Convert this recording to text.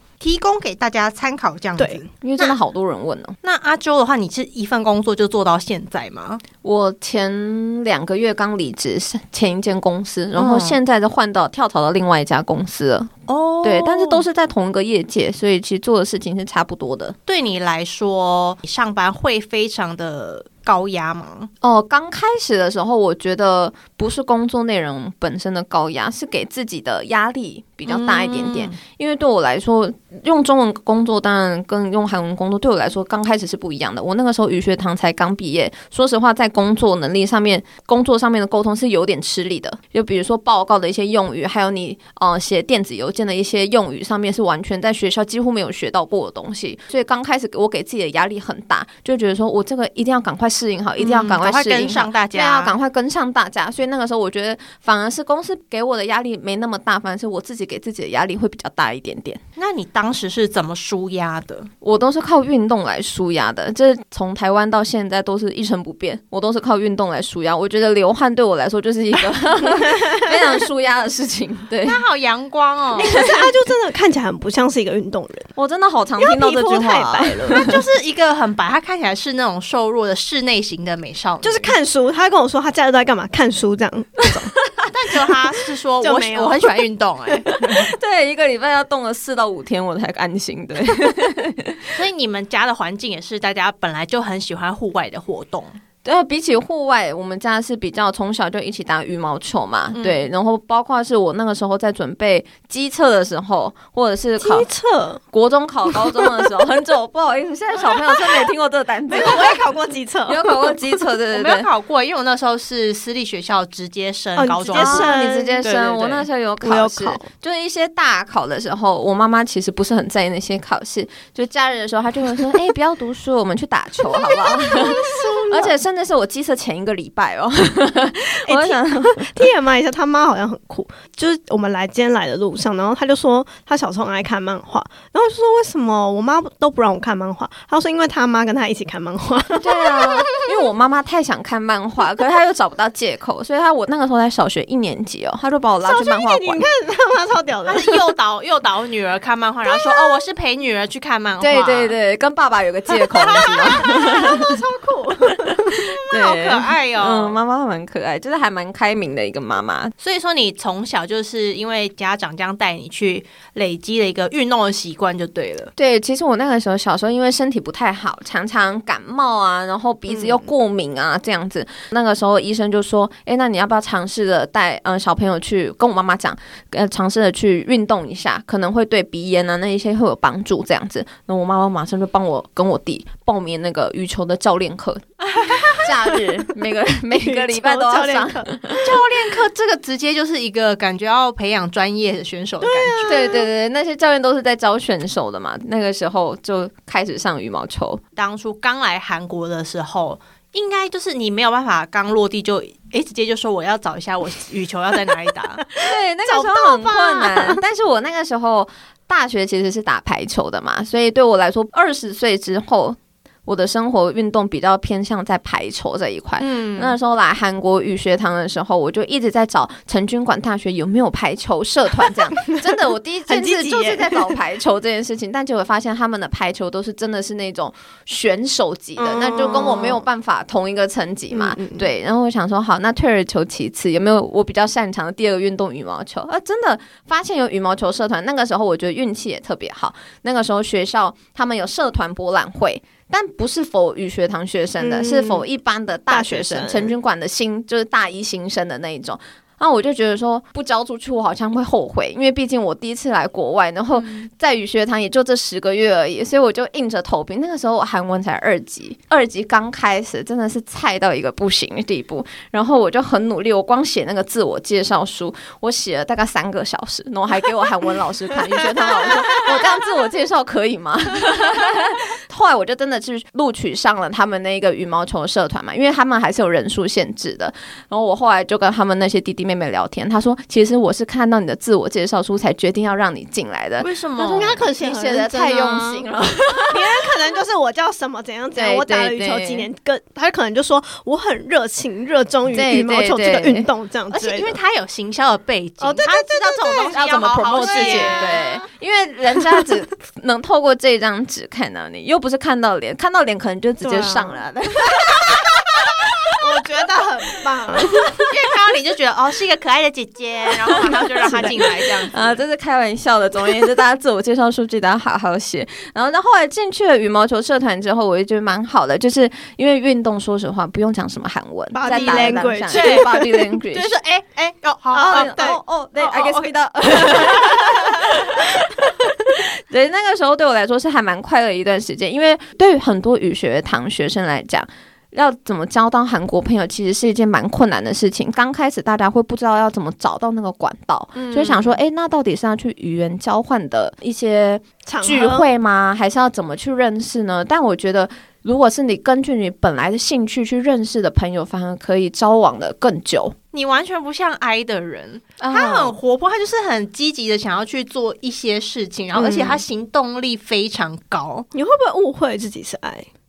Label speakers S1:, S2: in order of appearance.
S1: 提供给大家参考这样
S2: 对
S1: 子。
S3: 因为真的好多人问哦。
S1: 那阿周的话，你是一份工作就做到现在吗？
S3: 我前两个月刚离职前一间公司，然后
S1: 嗯
S3: 现在就换到跳槽到另外一家公司了。
S1: 哦
S3: 对，但是都是在同一个业界，所以其实做的事情是差不多的。
S1: 对你来说，你上班会非常的高压吗？
S3: 哦，刚开始的时候，我觉得不是工作内容本身的高压，是给自己的压力比较大一点点。
S1: 嗯
S3: 因为对我来说，用中文工作当然跟用韩文工作对我来说刚开始是不一样的。我那个时候语学堂才刚毕业，说实话，在工作能力上面、工作上面的沟通是有点吃力的。就比如说报告的一些用语，还有你呃写电子邮件的一些用语上面，是完全在学校几乎没有学到过的东西。所以刚开始我给自己的压力很大，就觉得说我这个一定要赶快适应好，一定要
S1: 嗯
S3: 赶快适应好。
S1: 跟上大
S3: 对啊，
S1: 家。
S3: 赶快跟上大家。所以那个时候，我觉得反而是公司给我的压力没那么大，反而是我自己给自己的压力会比较大一点点。
S1: 那你当时是怎么舒压的？
S3: 我都是靠运动来舒压的，这从台湾到现在都是一成不变，我都是靠运动来舒压。我觉得流汗对我来说就是 一个非常舒压的事情。对
S1: 他好阳光 哦
S2: 哎、，可是他就真的看起来很不像是一个运动人。
S3: 我真的好常听到这句
S2: 因为他皮肤
S3: 话、
S2: 太
S3: 啊
S2: 白。
S1: 那就是一个很白，他看起来是那种瘦弱的室内型的美少 女，
S2: 就是看书，他跟我说他假日都在干嘛，看书这样。
S1: 但只有他是 说
S2: 就
S1: 我
S2: 没有
S1: 我很喜欢运动哎、
S3: 对，一个礼拜要动了四到五天，我才安心。对。
S1: 所以你们家的环境也是大家本来就很喜欢户外的活动，
S3: 对，呃比起户外，我们家是比较从小就一起打羽毛球嘛，对，然后包括是我那个时候在准备机测的时候，或者是考
S2: 测，
S3: 国中考高中的时候，很久不好意思，现在小朋友真没听过这个单词
S2: 没有，，我也考过机 测
S3: 没。有考过机测，对
S1: 我
S3: 对
S1: 没有
S3: 对。
S1: 考过，因为我那时候是私立学校直接升
S2: 哦你
S1: 高中，
S2: 直接升
S3: 啊你直接
S1: 对对
S3: 升，
S1: 对
S3: 我那时候有
S2: 我
S3: 考
S2: 有
S3: 试
S2: 考，
S3: 就是一些大考的时候，我妈妈其实不是很在意那些考试，就假日的时候，她就会说：“ 哎、不要读书，我们去打球，好不好？”而且甚至是我机测前一个礼拜哦， 我就想
S2: TMI 一下，他妈好像很酷。就是我们来今天来的路上，然后他就说他小时候很爱看漫画，然后我就说为什么我妈都不让我看漫画？他说因为他妈跟他一起看漫 画，
S3: 对啊，因为我妈妈太想看漫画， 可是她又找不到借口，所以她我那个时候才小学一年级哦，她就把我拉去漫画
S2: 你
S3: 馆
S2: 看。他妈超屌的
S1: 他。是诱导 诱导女儿看漫画，然后说、哦，我是陪女儿去看漫画。
S3: 对对，对，跟爸爸有个借口，你知道吗？
S1: 那好
S3: 妈妈超酷，
S1: 可。爱哦。
S3: 嗯，妈妈蛮可爱，就是还蛮开明的一个妈妈。
S1: 所以说，你从小就是因为家长这样带你去累积了一个运动的习惯就对了。
S3: 对，其实我那个时候小时候因为身体不太好，常常感冒啊，然后鼻
S2: 嗯
S3: 子又过敏啊，这样子。那个时候医生就说：“哎，那你要不要尝试着带呃小朋友去跟我妈妈讲，呃尝试着去运动一下，可能会对鼻炎啊那一些会有帮助这样子。”那我妈妈马上就帮我跟我弟报名那个羽球的教练课， 假日 每个每个礼拜都
S2: 教
S3: 要
S2: 练
S3: 上。
S2: 课，
S1: 教练课这个直接就是一个感觉要培养专业的选手的感觉。
S3: 对啊对对，那些教练都是在招选手的嘛。那个时候就开始上羽毛球，
S1: 当初刚来韩国的时候，应该就是你没有办法刚落地就诶直接就说我要找一下我羽球要在哪里打。
S3: 对，那个时候很困难。但是我那个时候大学其实是打排球的嘛，所以对我来说，二十岁之后，我的生活运动比较偏向在排球这一块。
S1: 嗯，
S3: 那时候来韩国语学堂的时候，我就一直在找成均馆大学有没有排球社团， 这样真的，我第一件
S2: 很积
S3: 事
S2: 极
S3: 就是
S2: 耶
S3: 在找排球这件事情，但结果发现他们的排球都是真的是那种选手级的，
S2: 嗯
S3: 那就跟我没有办法同一个层级嘛，
S2: 嗯嗯嗯
S3: 对。然后我想说，好，那退而求其次，有没有我比较擅长的第二个运动羽毛球？啊，真的发现有羽毛球社团，那个时候我觉得运气也特别好，那个时候学校他们有社团博览会。但不是否语学堂学生的，
S2: 嗯
S3: 是否一般的大学
S2: 大
S3: 生，
S2: 学生
S3: 成均馆的新就是大一新生的那一种。然后我就觉得说不交出去，我好像会后悔，因为毕竟我第一次来国外，然后在语学堂也就这十个月而已，所以我就硬着头皮。那个时候我韩文才二级，二级刚开始真的是菜到一个不行的地步。然后我就很努力，我光写那个自我介绍书，我写了大概三个小时，然后我还给我韩文老师看，语学堂老师说：“我这样自我介绍可以吗？” 后来我就真的去录取上了他们那个羽毛球社团嘛，因为他们还是有人数限制的。然后我后来就跟他们那些弟弟妹妹聊天，他说：“其实我是看到你的自我介绍书才决定要让你进来的。”
S1: 为什
S2: 他说
S1: 么？
S2: 他可能写
S3: 你
S2: 很
S3: 写的
S2: 认真
S3: 太用
S2: 啊
S3: 心了，
S2: 别人可能就是我叫什么怎样怎样，
S3: 对
S2: 我打了
S3: 对
S2: 羽球
S3: 对
S2: 几年，跟他可能就说我很热情，热衷于
S3: 对
S2: 羽毛
S3: 对
S2: 球这个
S3: 对
S2: 运动这样
S1: 而
S2: 之类的。
S1: 且因为他有行销的背景，
S2: 哦对对
S1: 他知道这种东西
S3: 要怎么
S1: 好好
S3: promote 自己？
S1: 写啊
S3: 对，因为人家只能透过这张纸看到你，又不是看到脸，看到脸可能就直接上了。
S2: 我觉得很棒，
S1: 因为看到你就觉得哦是一个可爱的姐姐，然后马上就让她进来这样 子。
S3: 啊，这是开玩笑的。总而言之，大家自我介绍书记得要好好写。然后，到后来进去了羽毛球社团之后，我就觉得蛮好的，就是因为运动，说实话不用讲什么韩文，
S2: Body
S3: 在打篮球
S2: language
S3: 对 body language，
S1: 就是说哎哎哦好
S3: 哦
S1: 哦对
S3: 哦哦，对
S1: 哦
S3: ，I guess
S1: OK
S3: we 到。 对，那个时候对我来说是还蛮快乐的一段时间，因为对于很多语学堂学生来讲。要怎么交到韩国朋友，其实是一件蛮困难的事情。刚开始大家会不知道要怎么找到那个管道，
S2: 嗯
S3: 就想说，诶，那到底是要去语言交换的一些
S2: 场合
S3: 聚会吗？还是要怎么去认识呢？但我觉得，如果是你根据你本来的兴趣去认识的朋友，反而可以交往的更久。
S1: 你完全不像 I 的人，
S3: 他
S1: 他很活泼，他就是很积极的想要去做一些事情，然后
S3: 嗯
S1: 而且他行动力非常高。
S2: 你会不会误会自己是爱？